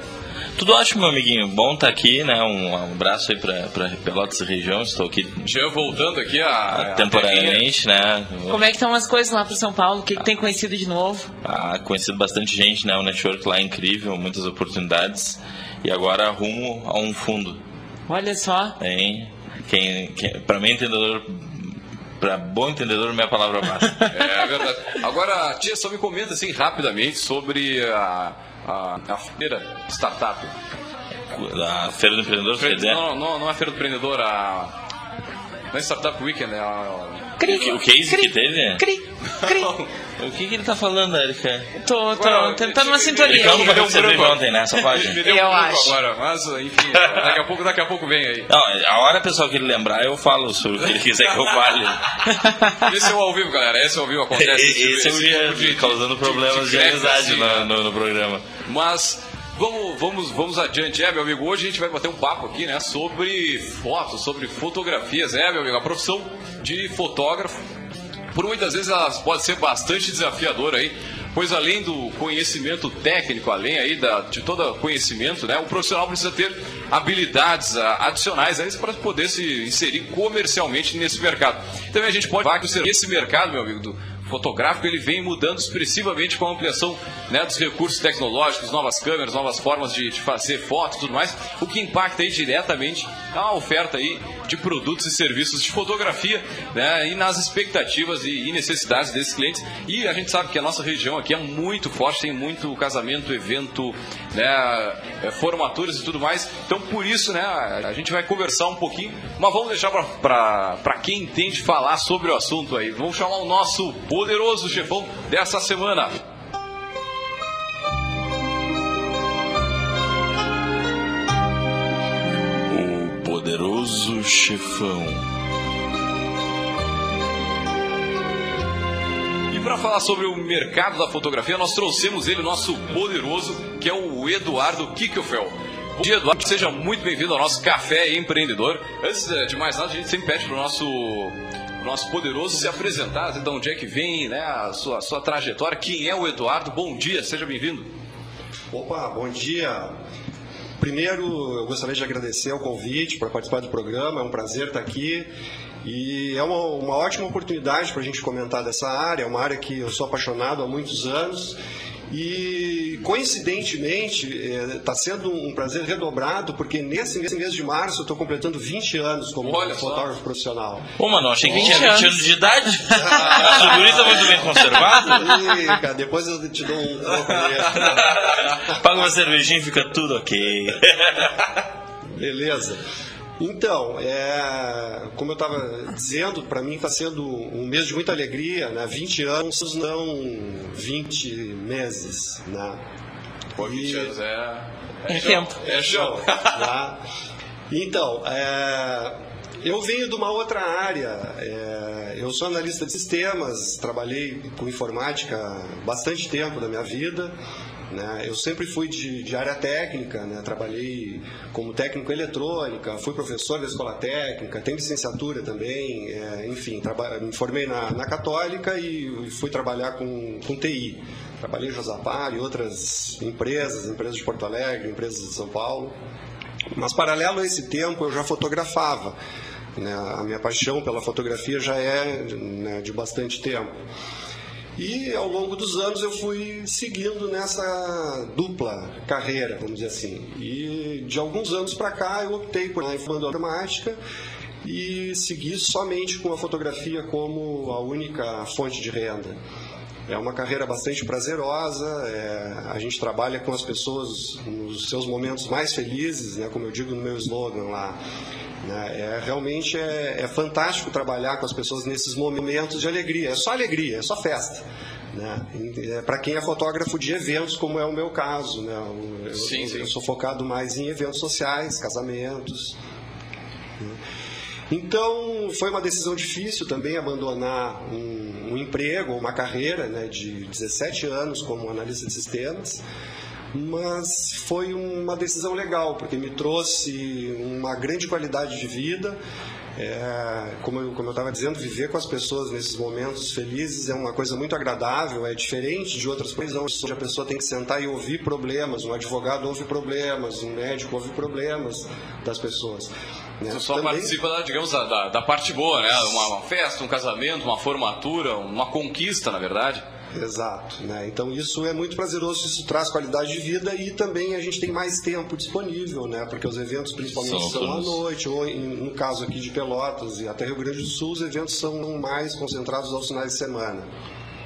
Tudo ótimo, meu amiguinho. Bom estar tá aqui, né? Um, um abraço aí pra, pra Pelotas e região. Estou aqui. Já voltando aqui a. temporariamente, a né? Como é que estão as coisas lá pro São Paulo? O que, que tem conhecido de novo? Ah, conhecido bastante gente, né? O network lá é incrível, muitas oportunidades. E agora rumo a um fundo. Olha só. Hein? Quem, quem, para mim, entendedor para bom entendedor, minha palavra basta. é verdade. Agora, tia, só me comenta assim rapidamente sobre a, a, a feira startup. A feira do empreendedor, feira, não, não, não é a feira do empreendedor, a não é Startup Weekend, é a... Cri, o case cri, que teve? Cri, cri. O que, que ele tá falando, Erika? Tô, tô agora, tentando uma sintonia. Ele não vai receber ontem nessa página. Me deu eu um acho. agora, mas enfim, daqui a pouco, daqui a pouco vem aí. Não, a hora pessoal que ele lembrar, eu falo sobre o que ele quiser que eu fale. Esse é o ao vivo, galera. Esse é o ao vivo acontece. Esse, esse é o dia causando problemas de, de, de amizade assim, no, no, no programa. Mas Vamos, vamos, vamos adiante, é, meu amigo. Hoje a gente vai bater um papo aqui, né, sobre fotos, sobre fotografias, é, meu amigo. A profissão de fotógrafo, por muitas vezes, ela pode ser bastante desafiadora aí, pois além do conhecimento técnico, além aí da, de todo conhecimento, né, o profissional precisa ter habilidades ah, adicionais aí para poder se inserir comercialmente nesse mercado. Também a gente pode falar que esse mercado, meu amigo, do fotográfico ele vem mudando expressivamente com a ampliação né, dos recursos tecnológicos, novas câmeras, novas formas de, de fazer fotos e tudo mais, o que impacta aí diretamente a oferta aí de produtos e serviços de fotografia né, e nas expectativas e, necessidades desses clientes. E a gente sabe que a nossa região aqui é muito forte, tem muito casamento, evento, né, é, formaturas e tudo mais. Então por isso né, a gente vai conversar um pouquinho, mas vamos deixar para quem entende falar sobre o assunto aí. Vamos chamar o nosso poderoso chefão dessa semana. Poderoso chefão. E para falar sobre o mercado da fotografia, nós trouxemos ele, o nosso poderoso, que é o Eduardo Kickelfeld. Bom dia, Eduardo. Seja muito bem-vindo ao nosso Café Empreendedor. Antes de mais nada, a gente sempre pede para o nosso nosso poderoso se apresentar, de onde é que vem, né, a sua, sua trajetória, quem é o Eduardo. Bom dia, seja bem-vindo. Opa, bom dia. Primeiro, eu gostaria de agradecer o convite para participar do programa, é um prazer estar aqui. E é uma, uma ótima oportunidade para a gente comentar dessa área, é uma área que eu sou apaixonado há muitos anos e coincidentemente está é, sendo um prazer redobrado, porque nesse, nesse mês de março eu estou completando 20 anos como Olha fotógrafo só. profissional. Ô, mano, achei que tinha 20 anos de idade. Essa gurita muito bem conservado. Ih, cara, depois eu te dou um. Paga uma cervejinha e fica tudo ok. Beleza. Então, é, como eu estava dizendo, para mim está sendo um mês de muita alegria, né? 20 anos, não 20 meses, né? Pô, 20 anos é... É, é tempo. É show. Tá? Então, é, eu venho de uma outra área. É, eu sou analista de sistemas, trabalhei com informática bastante tempo da minha vida. Né? Eu sempre fui de, de área técnica, né? trabalhei como técnico eletrônica, fui professor da escola técnica, tenho licenciatura também, é, enfim, me formei na, na Católica e fui trabalhar com, com TI. Trabalhei em Josapar e outras empresas, empresas de Porto Alegre, empresas de São Paulo. Mas paralelo a esse tempo eu já fotografava. Né? A minha paixão pela fotografia já é né, de bastante tempo. E ao longo dos anos eu fui seguindo nessa dupla carreira, vamos dizer assim. E de alguns anos para cá eu optei por informação automática e segui somente com a fotografia como a única fonte de renda. É uma carreira bastante prazerosa, é, a gente trabalha com as pessoas nos seus momentos mais felizes, né, como eu digo no meu slogan lá. Né? É, realmente é, é, fantástico trabalhar com as pessoas nesses momentos de alegria. É só alegria, é só festa. Né? É, Para quem é fotógrafo de eventos, como é o meu caso. Né? Eu, sim, sim. eu sou focado mais em eventos sociais, casamentos. Né? Então, foi uma decisão difícil também abandonar um, um emprego, uma carreira né, de 17 anos como analista de sistemas mas foi uma decisão legal, porque me trouxe uma grande qualidade de vida. É, como eu estava dizendo, viver com as pessoas nesses momentos felizes é uma coisa muito agradável, é diferente de outras coisas onde a pessoa tem que sentar e ouvir problemas, um advogado ouve problemas, um médico ouve problemas das pessoas. Né? Você só Também... participa, da, digamos, da, da, parte boa, né? Uma, uma festa, um casamento, uma formatura, uma conquista, na verdade. Exato. Né? Então isso é muito prazeroso, isso traz qualidade de vida e também a gente tem mais tempo disponível, né? porque os eventos principalmente são, são à noite, ou em, no caso aqui de Pelotas e até Rio Grande do Sul, os eventos são mais concentrados aos finais de semana.